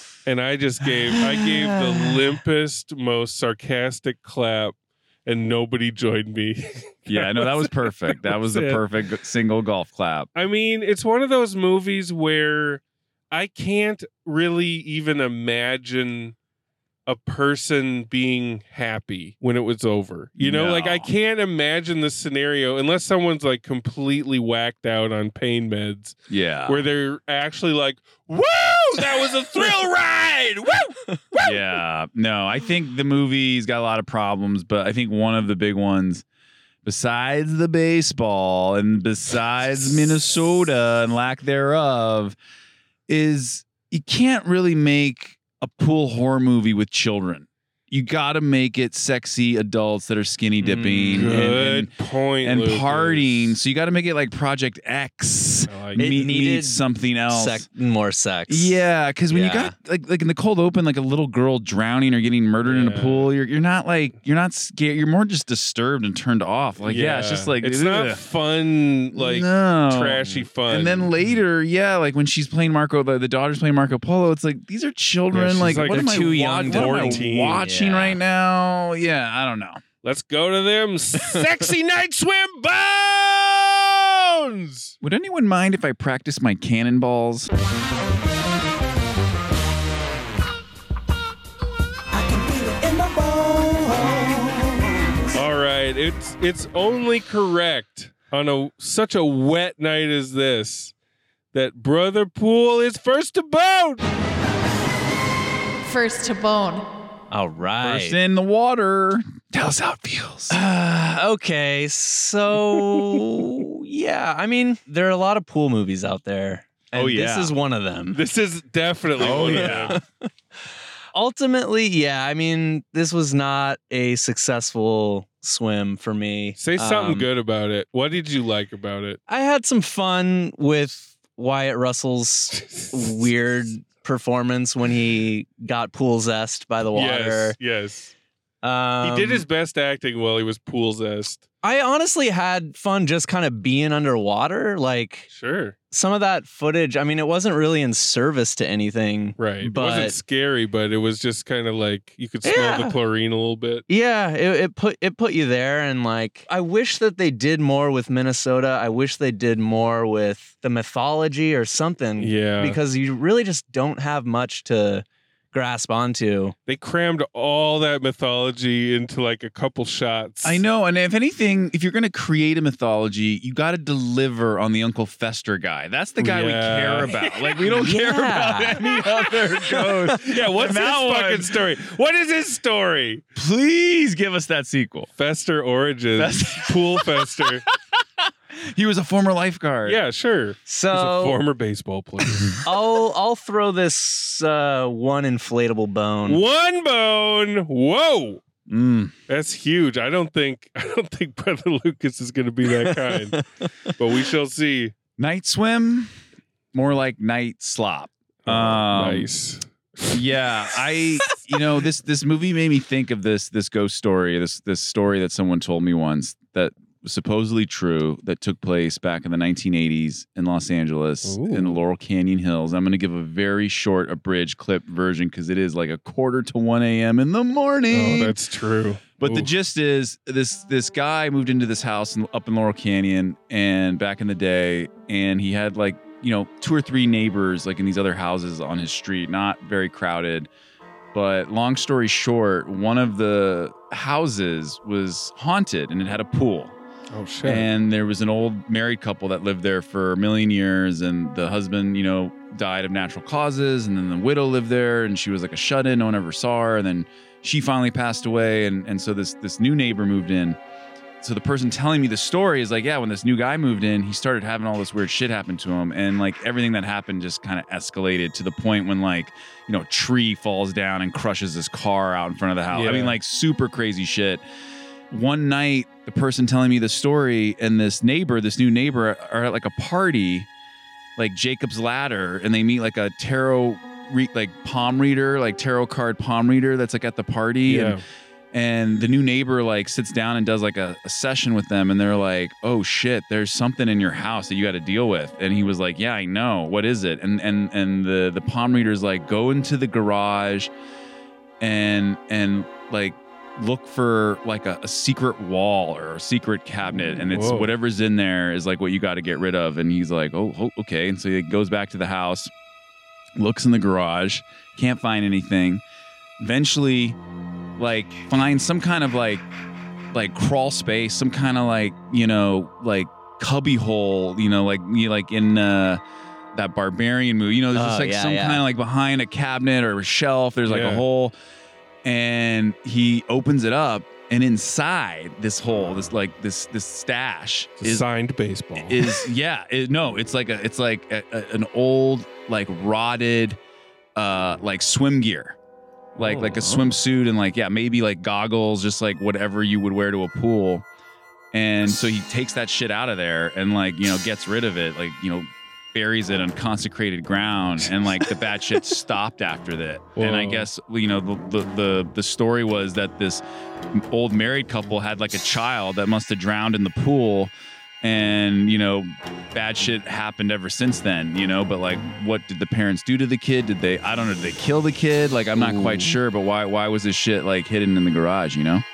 and I just gave I gave the limpest, most sarcastic clap, and nobody joined me. Yeah, no, that was perfect. That was the That's it. perfect single golf clap. I mean, it's one of those movies where I can't really even imagine a person being happy when it was over. You know, like I No. can't imagine the scenario unless someone's like completely whacked out on pain meds Yeah. where they're actually like, "Woo! That was a thrill ride!" Woo! yeah. No, I think the movie's got a lot of problems, but I think one of the big ones, besides the baseball and besides Minnesota and lack thereof, is you can't really make a pool horror movie with children. You got to make it sexy adults that are skinny dipping and- and, Mm, Good point. and Lucas. partying. So you got to make it like Project X. I like Meet, it. meet needed something else. Sex, more sex. Yeah, because when you Yeah. got like like in the cold open, like a little girl drowning or getting murdered in a Yeah. pool, you're you're not like you're not scared. You're more just disturbed and turned off. Like yeah, it's just like it's not ugh. fun, like No. trashy fun. And then later, yeah, like when she's playing Marco, the, the daughter's playing Marco Polo. It's like these are Yeah, children. she's like, like, what they're am I too wa- young to what am I quarantine. watching Yeah. right now? Yeah, I don't know. let's go to them sexy night swim bones. Would anyone mind if I practice my cannonballs? All right, it's it's only correct on a such a wet night as this that brother pool is first to boat. First to bone. All right. First in the water. Tell us how it feels. Uh, okay, so yeah, I mean, there are a lot of pool movies out there. And Oh, yeah. This is one of them. This is definitely Oh, one yeah. of them. Ultimately, yeah, I mean, this was not a successful swim for me. Say something Um, good about it. What did you like about it? I had some fun with Wyatt Russell's weird performance when he got pool zest by the water. Yes, yes. Um, he did his best acting while he was pool zest. I honestly had fun just kind of being underwater. Like Sure, some of that footage, I mean, it wasn't really in service to anything. right. it But- wasn't scary, but it was just kind of like you could smell Yeah. the chlorine a little bit. Yeah, it, it put it put you there, and like I wish that they did more with Minnesota. I wish they did more with the mythology or something, Yeah, because you really just don't have much to grasp onto. they crammed all that mythology into like a couple shots. I know, and if anything, if you're going to create a mythology, you got to deliver on the Uncle Fester guy. That's the guy Yeah. we care about. Like we don't care about Yeah. any other ghost. Yeah, what's his That one. fucking story? What is his story? Please give us that sequel. Fester Origins, Fester. Pool Fester. He was a former lifeguard. yeah, sure. He's a So former baseball player. I'll I'll throw this uh, one inflatable bone. One bone. Whoa. Mm. That's huge. I don't think I don't think Brother Lucas is going to be that kind, but we shall see. Night swim, more like night slop. Oh, Um, nice. yeah i you know this this movie made me think of this this ghost story this this story that someone told me once that was supposedly true that took place back in the 1980s in los angeles in the Ooh. laurel canyon hills i'm going to give a very short abridged clip version because it is like a quarter to 1 a.m in the Oh, morning that's true. but the Oof. gist is this this guy moved into this house in, up in Laurel Canyon and back in the day and he had like you know, two or three neighbors like in these other houses on his street, not very crowded. But long story short, one of the houses was haunted and it had a pool. Oh shit. And there was an old married couple that lived there for a million years, and the husband, you know, died of natural causes, and then the widow lived there, and she was like a shut-in. No one ever saw her, and then she finally passed away, and and so this this new neighbor moved in. So the person telling me the story is like, yeah, when this new guy moved in, he started having all this weird shit happen to him, and like everything that happened just kind of escalated to the point when like you know a tree falls down and crushes his car out in front of the house. I Yeah. mean, like super crazy shit one night the person telling me the story and this neighbor this new neighbor are at like a party like jacob's ladder and they meet like a tarot re- like palm reader like tarot card palm reader that's like at the party Yeah. and and the new neighbor like sits down and does like a, a session with them and they're like oh shit there's something in your house that you got to deal with and he was like yeah i know what is it and and and the the palm reader's like go into the garage and and like look for like a, a secret wall or a secret cabinet and it's Whoa. whatever's in there is like what you got to get rid of and he's like oh ho- okay and so he goes back to the house looks in the garage can't find anything eventually like finds some kind of like like crawl space some kind of like you know like cubby hole you know like you like in uh that barbarian movie you know there's just Oh, like yeah, some yeah. kind of like behind a cabinet or a shelf there's like Yeah. a hole and he opens it up and inside this hole this like this this stash It's a is signed baseball. is yeah it, no it's like a it's like a, a- an old like rotted uh like swim gear like like a swimsuit and like yeah maybe like goggles just like whatever you would wear to a pool and so he takes that shit out of there and like you know gets rid of it like you know buries it on consecrated ground and like the bad shit stopped after that and i Whoa. guess you know the, the the the story was that this old married couple had like a child that must have drowned in the pool and you know bad shit happened ever since then you know but like what did the parents do to the kid did they i don't know did they kill the kid like i'm not quite sure but why why was this shit like hidden in the garage you know